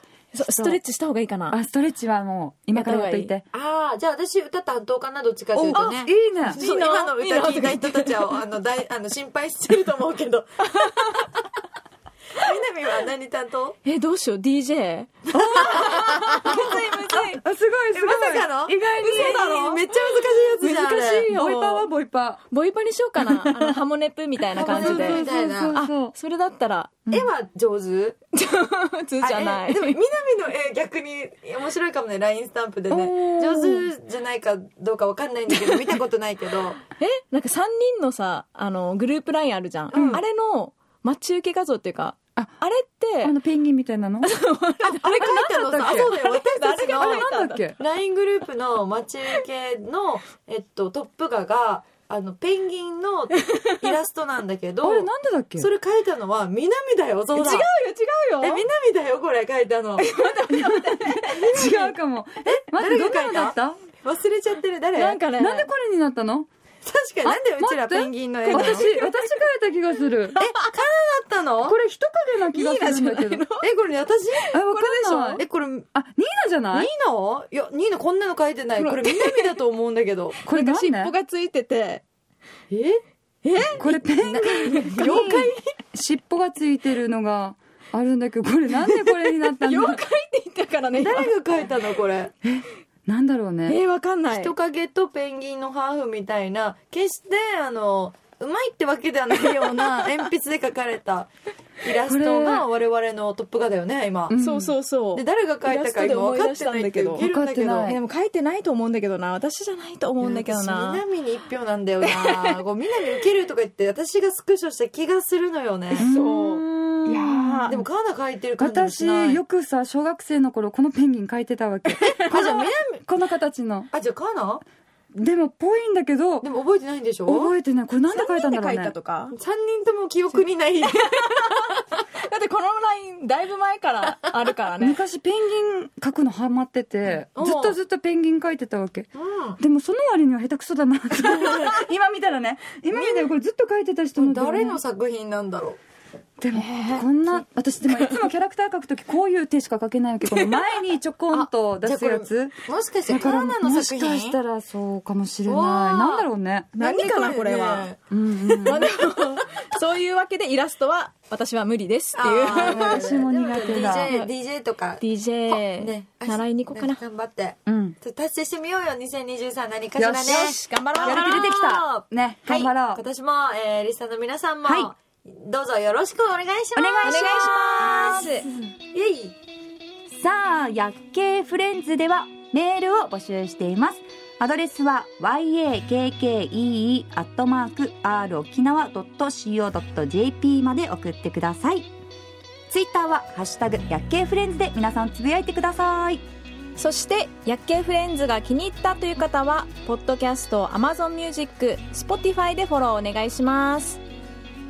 そストレッチした方がいいかな。あ、ストレッチはもう、今からやっといて。ああじゃあ私歌担当かなどっちかというとねあいいね。そういいの今のいいの歌聞いた人たちはあの大あの心配してると思うけ どみなみは何担当え、どうしよう、DJ? むずいむずい。あ、すごい、すごい。まさかの意外に。嘘だろめめっっちちゃ難しいやつじゃんあれ難しいゃよ。ボイパはボイパ。ボイパにしようかな。あの、ハモネプみたいな感じハモネでプ。たいなそうそうあ、それだったら、絵は上手普通じゃなあえいで。もみなみの絵逆に面白いかもね LINE スタンプでねおー上手じゃないかどうかわかんないんだけ ど見たことないけどえなんか3人のさ、あの、グループラインあるじゃん。あれの待ち受け画像っていうか、ああれってあ、のペンギンみたいなのあれ書いたのさあそうだよ私たちのあれなんだっけ LINE グループの待ち受けの、えっと、トップ画があのペンギンのイラストなんだけ どあれなんでだっけそれ書いたのは南だよそうだ違うよ、違えうよ。南だよこれ書いた の違うかも。え、待って、ど誰んなが書いのただった忘れちゃってる誰なんかね、なんでこれになったの確かになんであうちら待ってペンギンの私、絵なの私書いた気がする。え、ったのこれ人影な気がするんだけど。えこれ私え、わかんない。えこれニーあ、ニーナじゃないナいやニーナこんなの書いてないこれ南だと思うんだ けどこれな何んか尻尾がついてて、えこれペンギン妖怪 尻尾がついてるのがあるんだけどこれなんでこれになったんだ妖怪って言ったからね。今誰が書いたのこれなんだろうねえー、わかんない。人影とペンギンのハーフみたいな決してあのうまいってわけではないような 鉛筆で描かれたイラストが我々のトップ画だよね今、んそうそうそう。で誰が描いたか今分かってないって受けるんだけ分かってどなえいでも書いてないと思うんだけどな。私じゃないと思うんだけどいやな私。南に一票なんだよ なこう南受けるとか言って私がスクショした気がするのよねそうういやーでもカーナ描いてる感じもし私ないよくさ 小学生の頃このペンギン描いてたわけあじゃあ南この形のあじゃあカーナでも、ぽいんだけど、でも覚えてないんでしょ覚えてない。これなんで書いたんだろう何で書いねた。とか3人とも記憶にない だってこのラインだいぶ前からあるからね昔ペンギン書くのハマってて、うんずっとずっとペンギン書いてたわけ。うでもその割には下手くそだ なって今見たらね今見たらこれずっと書いてた人のん誰の作品なんだろでもねえこんな私でもいつもキャラクター書くときこういう手しか書けないわ けどこの前にちょこんと出すやつうもしかしてだカかーらナのも作し品かしたらそうかもしれないうわーなんだろうね 何かなこれはねうん うん まあでもそういうわけでイラストは私は無理ですっていうあー 私も苦手だ DJ, DJ とか、 DJ ね、習いに行こうかなね頑張ってうんちょっと達成してみようよ2023何かしらねよしよし頑張ろうやる気出てきたねはい頑張ろ今う年も、えーリスナーの皆さんも、はどうぞよろしくお願いしますお願いしまお願いしますイエイさあ、薬系フレンズではメールを募集しています。アドレスは yakkee.rokinawa.co.jp まで送ってください。ツイッターはハッシュタグ薬系フレンズで皆さんつぶやいてください。そして「薬系フレンズ」が気に入ったという方はポッドキャスト AmazonMusic、Spotify でフォローお願いします